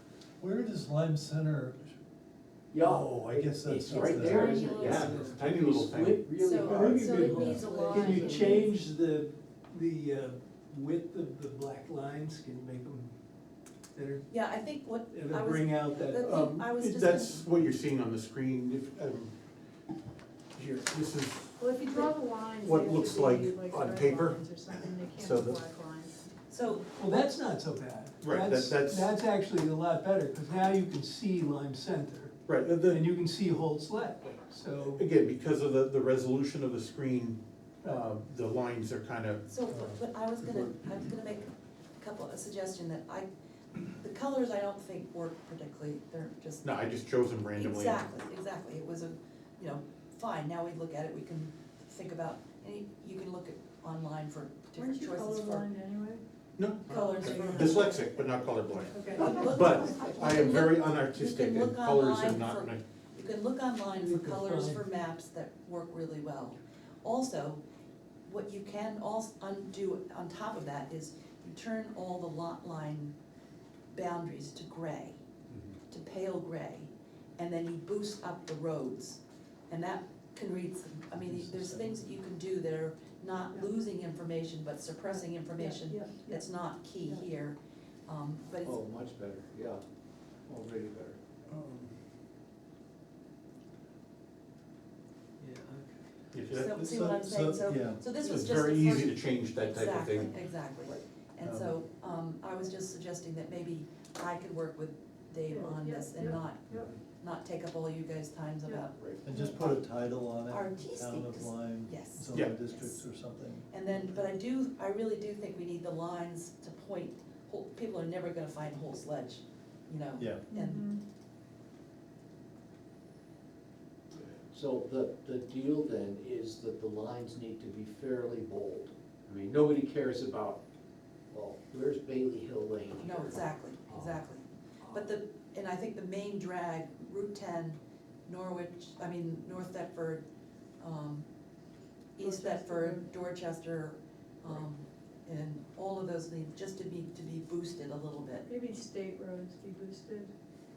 Where does Lime Center, Yeah. Oh, I guess that's It's what right the- there, isn't it? Tiny Yeah. little it's Tiny little Split really So- uh, hard. so it needs a line. Can you change the, the uh, width of the black lines, can you make them thinner? yeah, I think what I It'll was, bring out that, the um, thing, I was just. gonna- That's what you're seeing on the screen, if, um, here, this is, Well, if you draw the lines, What they have to looks be like like on red paper, lines or something, they so can't be that- black lines. So, well, that's not so bad. Right, that- that's- That's actually a lot better, because now you can see Lime Center, right, and and then, you can see Holt's Lake, so. again, because of the, the resolution of the screen, uh, the lines are kind of, so, but- but I was gonna, I was gonna make a couple, a suggestion that I, the colors I don't think work particularly, they're just. no, I just chose them randomly. Exactly, exactly, it was a, you know, fine, now we look at it, we can think about, and you- you can look at online for different Weren't you choices for. colorblind anyway? No. Colors for- Dyslexic, but not colorblind. Okay. Look- But you I can am very look- unartistic you can and look colors are online not, for- my- You can look online for You can colors find- for maps that work really well. Also, what you can also undo on top of that is you turn all the lot line boundaries to gray, Mm-hmm. to pale gray, and then you boost up the roads. And that can read, some- I mean, there's things that you can do that are not Yeah. losing information, but suppressing information Yeah, yeah, that's not key Yeah. here. Um, but it's, Oh, much better, yeah, already better. um, Yeah, okay. Yeah, so, that- see what I'm so- so- saying, so, yeah. so this It's was just the first. very easy to change that type of Exactly, thing. exactly. Right. And Um, so, um, I was just suggesting that maybe I could work with Dave Yeah, on yeah, this and yeah. not, Yep. not take up all you guys' times Yeah. about. Right. and just put a title on it, Artistic, Town of Lime, yes. Yeah. Zone Districts or something. And then, but I do, I really do think we need the lines to point, Hol- people are never gonna find Holt's Ledge, you know? Yeah, And, Mhm. So the, the deal then is that the lines need to be fairly bold. I mean, nobody cares about, well, where's Bailey Hill Lane Mm-hmm. here? no, exactly, exactly. But the, and I think the main drag, Route ten, Norwich, I mean, North Thetford, um, East Dorchester. Thetford, Dorchester, um, and all of those need, just to be, to be boosted a little bit. Maybe state roads be boosted.